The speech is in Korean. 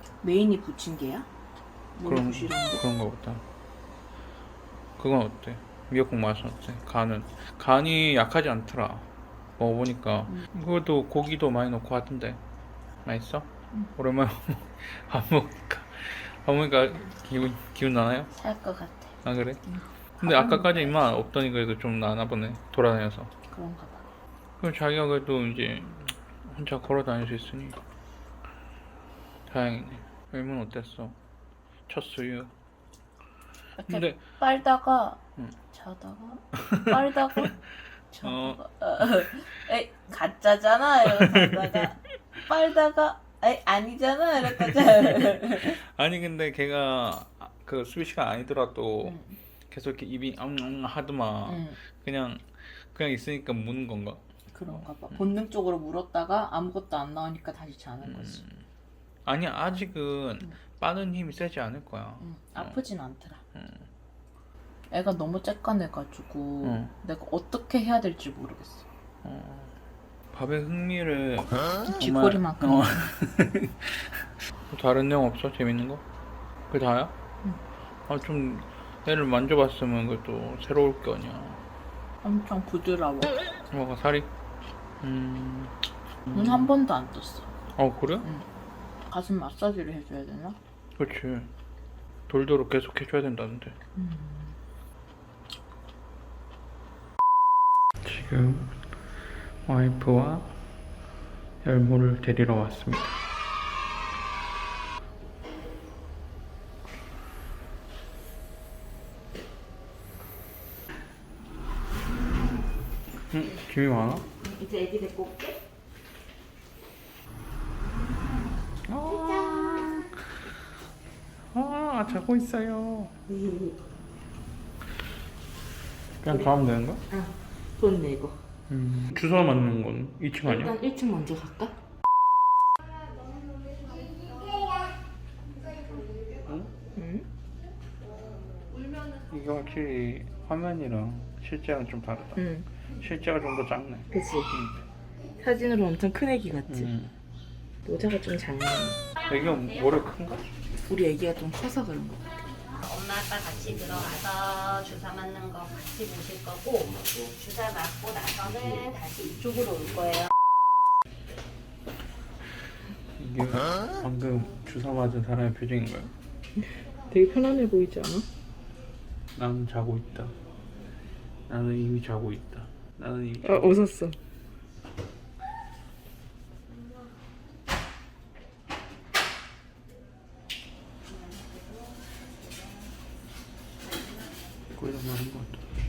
메인이 부침개야? 부실한데? 그런가 보다. 그건 어때? 미역국 맛은 어때? 간은 간이 약하지 않더라. 먹어보니까 음. 그것도 고기도 많이 넣고 하던데 맛있어? 음. 오랜만에 안 먹으니까 안 먹으니까 기분 기분 나나요? 살 것 같아. 아 그래? 음. 근데 가끔 아까까지 입만 없더니 그래도 좀 나나 보네 돌아다녀서. 그런가 봐. 그럼 자기가 그래도 이제 혼자 걸어 다닐 수 있으니 다행이네. 의문 어땠어? 첫 수유. 이렇게 근데 빨다가 응. 자다가 빨다가 어. 자다가 에이 가짜잖아 이러다가 빨다가 에이 아니잖아 이러다가 아니 근데 걔가 그 수유 시간 아니더라도 응. 계속 이렇게 입이 엉엉 하더만 응. 그냥 그냥 있으니까 무는 건가? 그런가 봐 본능적으로 물었다가 아무것도 안 나오니까 다시 자는 거지 음. 아니야 아직은 응. 빠는 힘이 세지 않을 거야. 응. 아프진 않더라 응. 애가 너무 쬐깐해가지고 응. 내가 어떻게 해야 될지 모르겠어 어. 밥의 흥미를 쥐꼬리만큼 어. 다른 내용 없어? 재밌는 거? 그게 다야? 응. 아좀 애를 만져봤으면 그래도 새로울 거 아니야. 엄청 부드러워. 뭐가 살이? 음. 눈 한 번도 안 떴어. 어 그래? 가슴 마사지를 해줘야 되나? 그렇지. 돌도록 계속 해줘야 된다는데. 지금 와이프와 열무를 데리러 왔습니다. 응? 짐이 많아? 이제 애기 데리고 올게. 아, 아 자고 있어요. 그냥 가면 되는 거야? 돈 내고. 음, 주사 맞는 건 2층 아니야? 일단 1층 먼저 갈까? 응? 이게 확실히 화면이랑 실제랑 좀 다르다. 응. 실제가 좀 더 작네. 그치. 사진으로 엄청 큰 애기 같지? 음. 모자가 좀 작네. 애기가 머리 큰가? 우리 애기가 좀 커서 그런 거 같아. 엄마 아빠 같이 들어가서 주사 맞는 거 같이 보실 거고 주사 맞고 나서는 다시 이쪽으로 올 거예요. 이게 방금 주사 맞은 사람의 표정인가요? 되게 편안해 보이지 않아? 나는 자고 있다. 나는 이미 자고 있다. 나는 이미 아, 웃었어. 자고 있는 말인 것 같아.